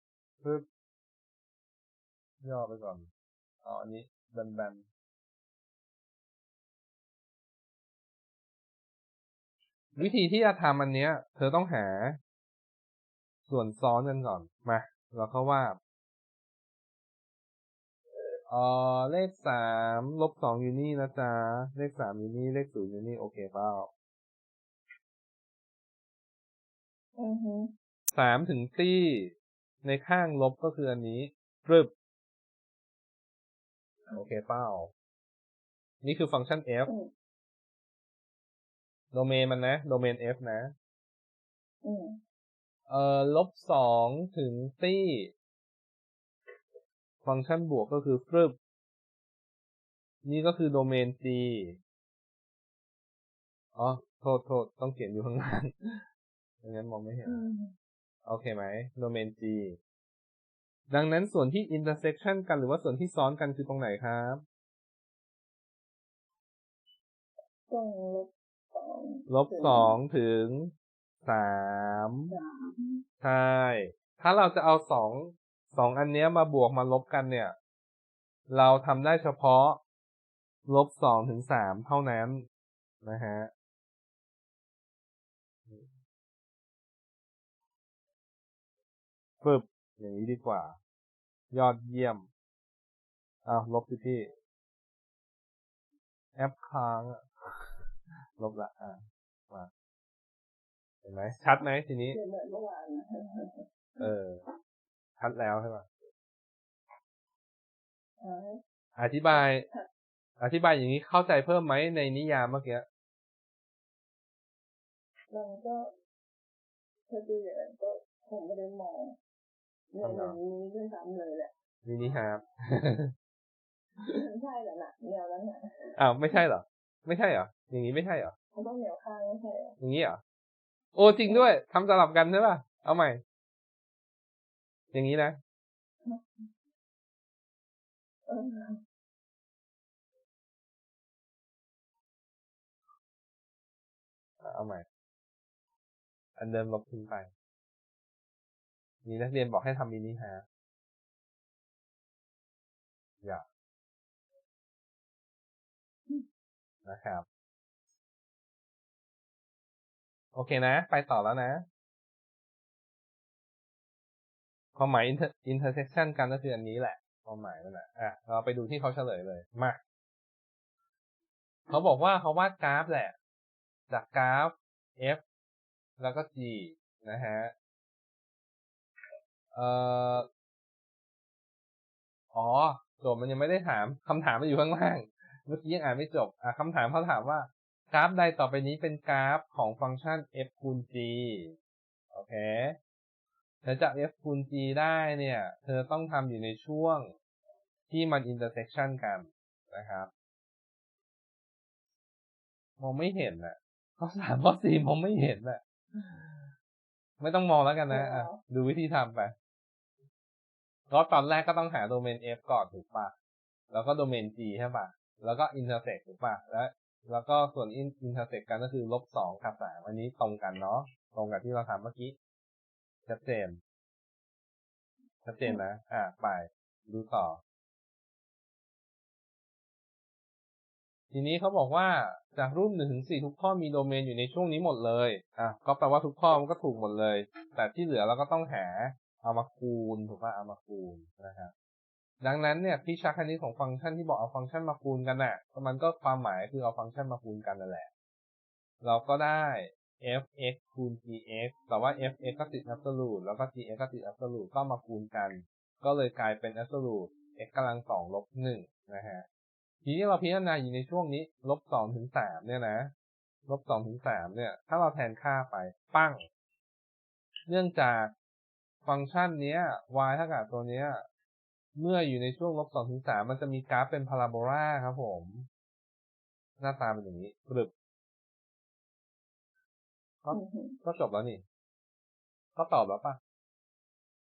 ซึบย่อไปก่อนอ๋ออันนี้แบนๆวิธีที่จะทำอันเนี้ย เธอต้องหา ส่วนซ้อนกันก่อน มาเราเข้าว่าเออเลขสามลบสองอยู่นี่นะจ๊ะ เลขสามอยู่นี่ เลขศูนย์อยู่นี่ โอเคเปล่าอือฮึ สามถึงตี้ในข้างลบก็คืออันนี้ปรึบโอเคเปล่านี่คือฟังก์ชัน f อืมโดเมนมันนะ โดเมน f นะอืมเอ่อลบสองถึงตี้ ฟังก์ชันบวกก็คือฟรึบ นี่ก็คือโดเมน g อ๋อ โทษโทษต้องเขียนอยู่ข้างล่างไม่งั้นมองไม่เห็นอืม โอเคไหมโดเมน g ดังนั้นส่วนที่ intersection กันหรือว่าส่วนที่ซ้อนกันคือตรงไหนครับตรงลบสองลบสองถึงสามสามใช่ ถ้าเราจะเอาสองสองอันเนี้ยมาบวกมาลบกันเนี่ย เราทำได้เฉพาะลบสองถึงสามเท่านั้นนะฮะ ปึ๊บอย่างนี้ดีกว่า ยอดเยี่ยมอ้าวลบสิพี่ แอปค้างอะลบละอ่ามาเห็นไหมชัดไหมทีนี้เดี๋ยวเหมือนเมื่อวานนะเออ ชัดแล้วใช่ปะเอ้ยอธิบาย อธิบายอย่างนี้เข้าใจเพิ่มไหมในนิยามเมื่อกี้มันก็ถ้าดูอย่างนั้นก็คงไม่ได้มอง ในหนังนี้ด้วยซ้ำเลยแหละมินิฮาร์ปมันใช่แหละนะแนวนั้นน่ะอ้าวไม่ใช่เหรอ ไม่ใช่เหรอ อย่างนี้ไม่ใช่เหรอมันต้องแนวข้างไม่ใช่เหรออย่างนี้เหรอ โอ้จริงด้วยทำสลับกันใช่ป่ะ เอาใหม่ อย่างนี้นะเออเอาใหม่ อันเดิมลบทิ้งไป มีนักเรียนบอกให้ทำมินิฮาร์ปอย่านะครับ โอเคนะ ไปต่อแล้วนะ ความหมาย intersection กันก็คืออันนี้แหละ ความหมายนั่นแหละอะเราไปดูที่เขาเฉลยเลย มาเขาบอกว่าเขาวาดกราฟแหละ จากกราฟ f แล้วก็ g นะฮะ เอ่ออ๋อโจทย์มันยังไม่ได้ถามคำถามมันอยู่ข้างล่าง เมื่อกี้ยังอ่านไม่จบ อะคำถามเขาถามว่า กราฟใดต่อไปนี้เป็นกราฟของฟังก์ชัน f คูณ g โอเคแล้วจาก f คูณ g ได้เนี่ย เธอต้องทำอยู่ในช่วงที่มัน intersection กันนะครับ มองไม่เห็นอะข้อสามข้อสี่มองไม่เห็นอะไม่ต้องมองแล้วกันนะอะดูวิธีทำไป ก็ตอนแรกก็ต้องหาโดเมน f ก่อนถูกปะแล้วก็โดเมน g ใช่ปะแล้วก็ intersect ถูกปะแล้วแล้วก็ส่วน intersect กันก็คือลบสองกับสามอันนี้ตรงกันเนาะตรงกับที่เราทำเมื่อกี้ชัดเจนชัดเจนนะ อะไป ดูต่อ ทีนี้เขาบอกว่าจากรูปหนึ่งถึงสี่ทุกข้อมีโดเมนอยู่ในช่วงนี้หมดเลย อะ ก็แปลว่าทุกข้อมันก็ถูกหมดเลย แต่ที่เหลือเราก็ต้องหา เอามาคูณถูกป่ะเอามาคูณนะครับดังนั้นเนี่ยพี่ชักคณิตของฟังก์ชันที่บอกเอาฟังก์ชันมาคูณกันน่ะมันก็ความหมายคือเอาฟังก์ชันมาคูณกันนั่นแหละ เราก็ได้ f(x) คูณ g(x) แต่ว่า f(x) ก็ติด absolute แล้วก็ g(x) ก็ติด absolute ก็มาคูณกัน ก็เลยกลายเป็น absolute x กำลังสองลบหนึ่งนะฮะทีนี้เราพิจารณาอยู่ในช่วงนี้ลบสองถึงสามเนี่ยนะลบสองถึงสามเนี่ย ถ้าเราแทนค่าไป ปั้ง เนื่องจาก ฟังก์ชันเนี้ย y เท่ากับตัวเนี้ย เมื่ออยู่ในช่วงลบสองถึงสามมันจะมีกราฟเป็นพาราโบลาครับผม หน้าตาเป็นอย่างนี้กรึบก็อือฮึก็จบแล้วนี่ ก็ตอบแล้วป่ะ